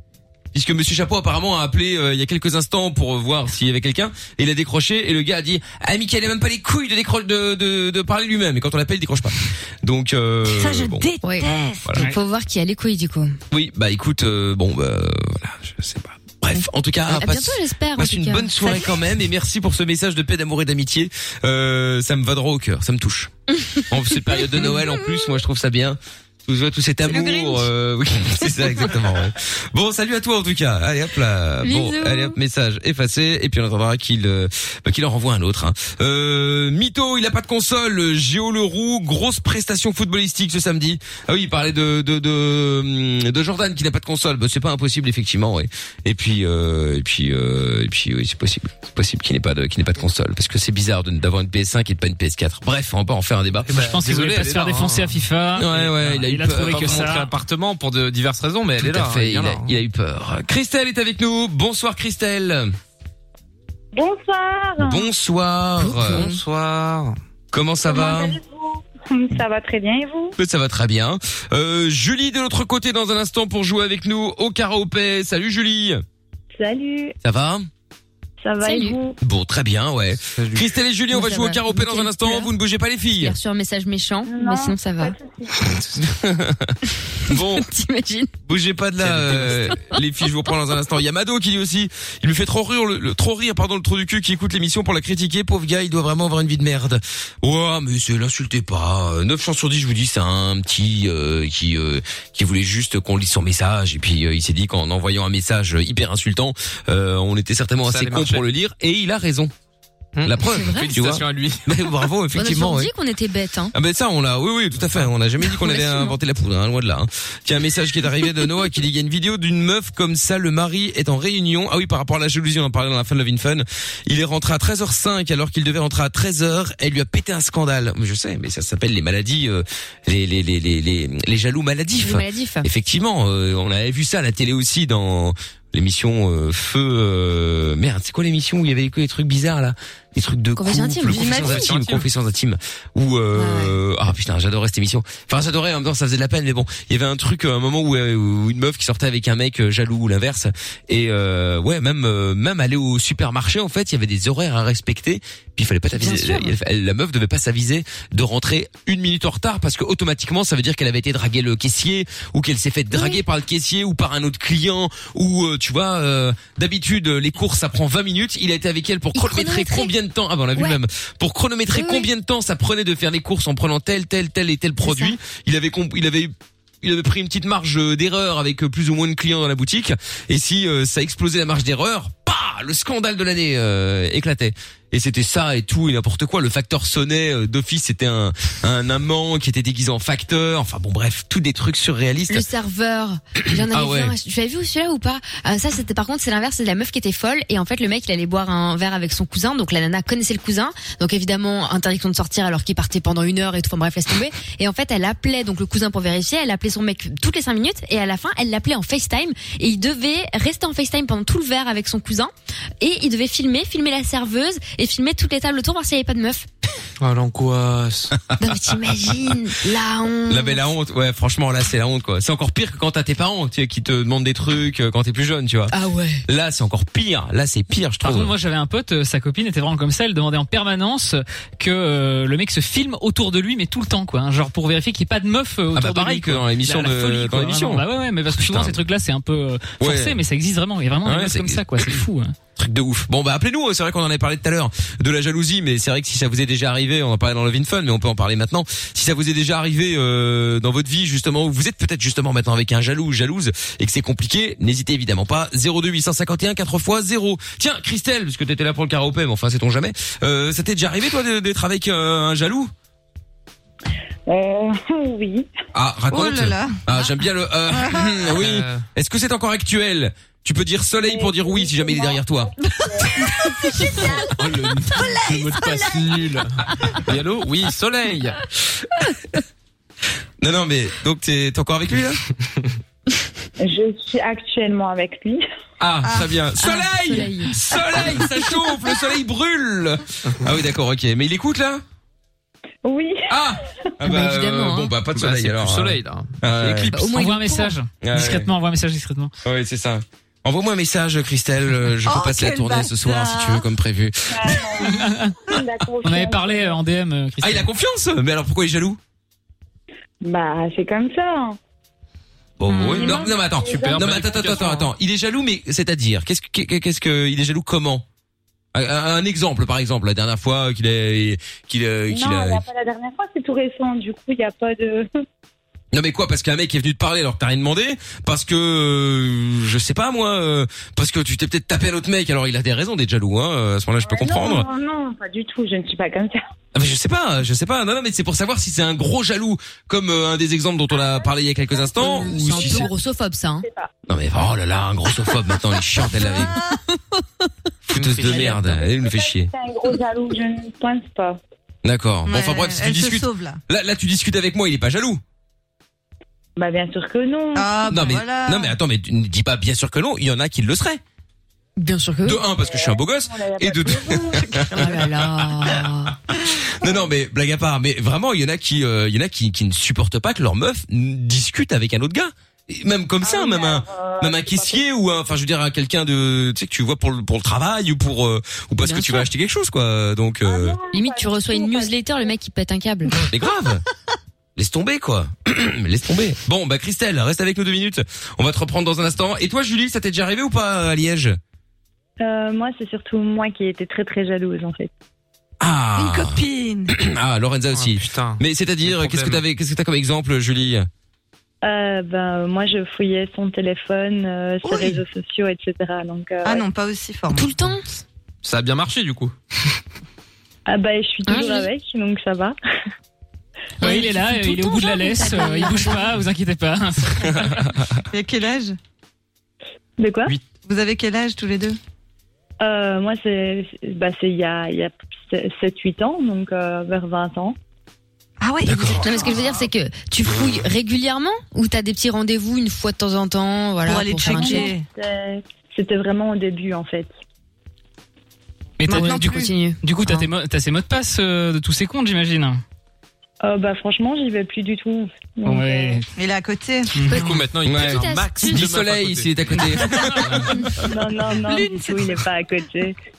Puisque Monsieur Chapeau apparemment a appelé euh, il y a quelques instants pour euh, voir s'il y avait quelqu'un, et il a décroché et le gars a dit Ah Michael il a même pas les couilles de décro- de, de, de parler lui-même et quand on l'appelle il décroche pas. Donc euh, bon. Ouais. Voilà. Faut voir qui a les couilles, du coup. Oui bah écoute euh, bon bah voilà je sais pas. Bref en tout cas À passe- bientôt, j'espère. en Passe tout bah, une cas. bonne soirée quand même et merci pour ce message de paix, d'amour et d'amitié. Euh, ça me va droit au cœur, ça me touche. en cette période de Noël en plus, moi je trouve ça bien. Tout, tout cet amour, euh, oui, c'est ça exactement. ouais. Bon, salut à toi en tout cas. Allez hop là, bon, Bisous. allez hop, message effacé et puis on attendra qu'il euh, bah, qu'il en renvoie un autre. Hein. Euh, Mito, il a pas de console. Géo Leroux, grosse prestation footballistique ce samedi. Ah oui, il parlait de de de, hum, de Jordan qui n'a pas de console. Bah, c'est pas impossible effectivement. ouais. Et puis euh, et puis euh, et puis oui, c'est possible. C'est possible qu'il n'ait pas de qu'il n'ait pas de console parce que c'est bizarre de- d'avoir une PS5 et de pas une PS4. Bref, on va pas en faire un débat. Je pense qu'il voulait pas se faire défoncer à FIFA. hein. Ouais, ouais, il a eu peur. trouvé Pas que pour montrer ça. un appartement pour de diverses raisons, mais elle Tout est là. hein, à fait, elle est il, a, là. il a eu peur. Christelle est avec nous. Bonsoir Christelle. Bonsoir. Bonsoir. Bonsoir. Comment ça Comment va Ben, allez-vous Ça va très bien et vous Ça va très bien. Euh, Julie de l'autre côté dans un instant pour jouer avec nous au karaopé. Salut Julie. Salut. Ça va Ça va et vous Bon, très bien, ouais. Christelle et Julie, on va Moi, ça jouer va. au karaopé dans un instant. Vous ne bougez pas les J'ai filles. reçu un message méchant, mais sinon ça va. Bon, T'imagines bougez pas de là, euh, les filles. Je vous reprends dans un instant. Il y a Mado qui dit aussi, il me fait trop rire, le, le- trop rire, pardon, le trou du cul qui écoute l'émission pour la critiquer. Pauvre gars, il doit vraiment avoir une vie de merde. Ouais, mais c'est l'insultez pas. Euh, 9 chances sur 10, je vous dis, c'est un petit euh, qui euh, qui voulait juste qu'on lise son message et puis euh, il s'est dit qu'en envoyant un message hyper insultant, euh, on était certainement assez Ça allait con marcher. pour le lire et il a raison. La preuve, C'est vrai. tu vois. Félicitations à lui. Mais bravo, on effectivement. a ouais. toujours dit qu'on était bêtes, hein. Ah ben ça on l'a, oui oui tout à fait, on n'a jamais dit qu'on On avait l'assume, inventé la poudre, hein, loin de là. hein. Tiens un message qui est arrivé de Noah qui dit il y a une vidéo d'une meuf comme ça, le mari est en réunion, ah oui par rapport à la jalousie on en parlait dans la fin de Love in Fun, il est rentré à 13h05 alors qu'il devait rentrer à 13h, elle lui a pété un scandale, Mais je sais mais ça s'appelle les maladies, euh, les, les, les, les, les, les jaloux maladifs. Les maladifs. Effectivement, euh, on avait vu ça à la télé aussi dans l'émission euh, Feu, euh, merde c'est quoi l'émission où il y avait que des trucs bizarres là des trucs de couple, Confessions intimes, Vie confessions ma vie. intimes, confessions intimes, où euh, ah putain j'adorais cette émission. Enfin j'adorais en même temps ça faisait de la peine mais bon il y avait un truc euh, un moment où, euh, où une meuf qui sortait avec un mec euh, jaloux ou l'inverse et euh, ouais même euh, même aller au supermarché en fait il y avait des horaires à respecter puis il fallait pas t'aviser sûr. la, elle- la meuf devait pas s'aviser de rentrer une minute en retard parce que automatiquement ça veut dire qu'elle avait été draguer le caissier ou qu'elle s'est fait draguer par le caissier ou par un autre client ou euh, tu vois euh, d'habitude les courses ça prend 20 minutes il a été avec elle pour chronométrer combien de temps ah ben on l'a vu Ouais. même pour chronométrer combien de temps ça prenait de faire les courses en prenant tel tel tel et tel produit il avait comp- il avait il avait pris une petite marge euh, d'erreur avec euh, plus ou moins de clients dans la boutique et si euh, ça explosait la marge d'erreur bah le scandale de l'année euh, éclatait et c'était ça et tout et n'importe quoi le facteur sonnait euh, d'office c'était un un amant qui était déguisé en facteur enfin bon bref tous des trucs surréalistes Le serveur, il y en avait Ah ouais. un. Tu l'as vu celui-là ou pas Euh, Ça, c'était par contre, c'est l'inverse, c'est la meuf qui était folle et en fait, le mec, il allait boire un verre avec son cousin, donc la nana connaissait le cousin, donc évidemment interdiction de sortir alors qu'il partait pendant une heure et tout. Enfin bref, laisse tomber. Et en fait, elle appelait donc le cousin pour vérifier. Elle appelait son mec toutes les cinq minutes et à la fin, elle l'appelait en FaceTime et il devait rester en FaceTime pendant tout le verre avec son cousin et il devait filmer, filmer la serveuse et filmer toutes les tables autour voir s'il y avait pas de meuf. Ah, l'angoisse. Non, mais t'imagines, la honte. Là, mais la honte, ouais, franchement, là, c'est la honte, quoi. C'est encore pire que quand t'as tes parents, tu sais, qui te demandent des trucs euh, quand t'es plus jeune, tu vois. Ah ouais. Là, c'est encore pire. Là, c'est pire, je Par trouve. contre, moi j'avais un pote, euh, sa copine était vraiment comme ça, elle demandait en permanence que euh, le mec se filme autour de lui, mais tout le temps quoi, hein, genre pour vérifier qu'il n'y ait pas de meuf euh, autour Ah bah de pareil lui. que quoi. dans l'émission La- la de- folie, dans quoi, l'émission. vraiment. Bah ouais, ouais, mais parce que souvent Putain. ces trucs-là c'est un peu euh, forcé, Ouais. mais ça existe vraiment. Il y a vraiment des Ouais, meufs c'est- comme ça quoi, c'est fou. hein. Truc de ouf. Bon bah appelez-nous, c'est vrai qu'on en avait parlé tout à l'heure de la jalousie, mais c'est vrai que si ça vous est déjà arrivé, on en parlait dans Love in Fun, mais on peut en parler maintenant. Si ça vous est déjà arrivé euh, dans votre vie justement, où vous êtes peut-être justement maintenant avec un jaloux, ou jalouse, et que c'est compliqué, n'hésitez évidemment pas. 02 851 4 x 0. Tiens Christelle, parce que t'étais là pour le karaopé, mais enfin c'est ton jamais. Euh, ça t'est déjà arrivé toi de- d'être avec euh, un jaloux Euh, oui. Ah raconte. Oh là là. Ah j'aime bien le. euh, oui. Est-ce que c'est encore actuel Tu peux dire soleil pour dire oui si jamais il est derrière toi. Oh, le, le mot de passe nul. Oui, allô Oui, soleil. Non, non, mais donc t'es t'es encore avec lui là Je suis actuellement avec lui. ah, très bien. Soleil, soleil, ça chauffe, le soleil brûle. Ah oui, d'accord, ok. Mais il écoute là Oui. Ah, Ah bah, euh, bon bah pas de Bah, soleil c'est plus alors. soleil, là. Ah, ouais. Bah, au moins, envoie un message Ouais. discrètement, envoie un message discrètement. Oui, c'est ça. Envoie-moi un message, Christelle. euh, Je peux Oh, passer la quel tournée ce soir si bâtard. tu veux, comme prévu. On avait parlé euh, en DM. euh, Ah, Christelle. il a confiance Mais alors pourquoi il est jaloux Bah, c'est comme ça. Bon, Mmh. oui. non, non, mais attends. Super. Non, mais attends, attends, attends, attends. Il est jaloux, mais c'est-à-dire Qu'est-ce que, qu'est-ce que, il est jaloux comment un, un exemple, par exemple, la dernière fois qu'il est, qu'il est, qu'il non, a- elle a pas la dernière fois, c'est tout récent. Du coup, il n'y a pas de. Non mais quoi Parce qu'un mec est venu te parler alors que t'as rien demandé Parce que euh, je sais pas moi euh, Parce que tu t'es peut-être tapé un autre mec alors il a des raisons d'être jaloux hein euh, à ce moment-là je peux comprendre Non, non, non, pas du tout. Je ne suis pas comme ça. Ah, mais je sais pas je sais pas non non mais c'est pour savoir si c'est un gros jaloux comme euh, un des exemples dont on a parlé il y a quelques Euh, instants ou C'est un si peu c'est grossophobe ça. Hein. non mais oh là là un grossophobe maintenant il est chiante elle avec Ah, Ah, fouteuse de merde elle nous fait chier C'est un gros jaloux, je ne pense pas. d'accord bon Ouais, enfin bref si tu elle se discutes sauve, là. là tu discutes avec moi il est pas jaloux Bah, bien sûr que non. Ah, bah, non mais non mais attends mais tu ne dis pas bien sûr que non il y en a qui le seraient Bien sûr que de un parce que je suis un beau gosse et de deux Oh Non, non, mais blague à part, mais vraiment, il y en a qui, euh, il y en a qui, qui ne supportent pas que leur meuf n- discute avec un autre gars. Et Même Ah comme ça, même un, euh, même un caissier ou un, enfin, je veux dire, un quelqu'un de, tu sais, que tu vois pour le, pour le travail ou pour, euh, ou parce Bien que tu sûr. vas acheter quelque chose, quoi. Donc, Ah euh, Limite, tu reçois une newsletter, le mec il pète un câble. mais grave. Laisse tomber, quoi. Laisse tomber. Bon, bah, Christelle, reste avec nous deux minutes. On va te reprendre dans un instant. Et toi, Julie, ça t'est déjà arrivé ou pas à Liège? Euh, moi, c'est surtout moi qui ai été très très jalouse en fait. Ah. Copine. Ah, Lorenza aussi. Mais c'est-à-dire, qu'est-ce que t'avais, qu'est-ce que t'as comme exemple, Julie? Euh, ben, moi, je fouillais son téléphone, euh, ses réseaux sociaux, etc. Donc, euh, Ah non, pas aussi fort. Tout le temps Ça a bien marché, du coup. Ah bah, je suis Hein, toujours Julie avec, donc ça va. Ouais, il est là, euh, il est au bout de la laisse, euh, il bouge pas, vous inquiétez pas. Il a quel âge De quoi Vous avez quel âge tous les deux Euh, moi, c'est bah, c'est il y a, il y a 7-8 ans, donc euh, vers 20 ans. Ah ouais Non, mais ce que je veux dire, c'est que tu fouilles régulièrement ou t'as des petits rendez-vous une fois de temps en temps voilà, faire un check C'était- C'était vraiment au début, en fait. Mais t'as- Maintenant du plus. coup, du coup, t'as tes mo- t'as ces mots de passe euh, de tous ces comptes, j'imagine. Euh, bah, franchement, j'y vais plus du tout. Donc, euh, Ouais. Il est à côté. Du coup, maintenant, il Ouais. pète un max. Dis soleil s'il est à côté. euh, non, non, non, du tout, il n'est pas à côté.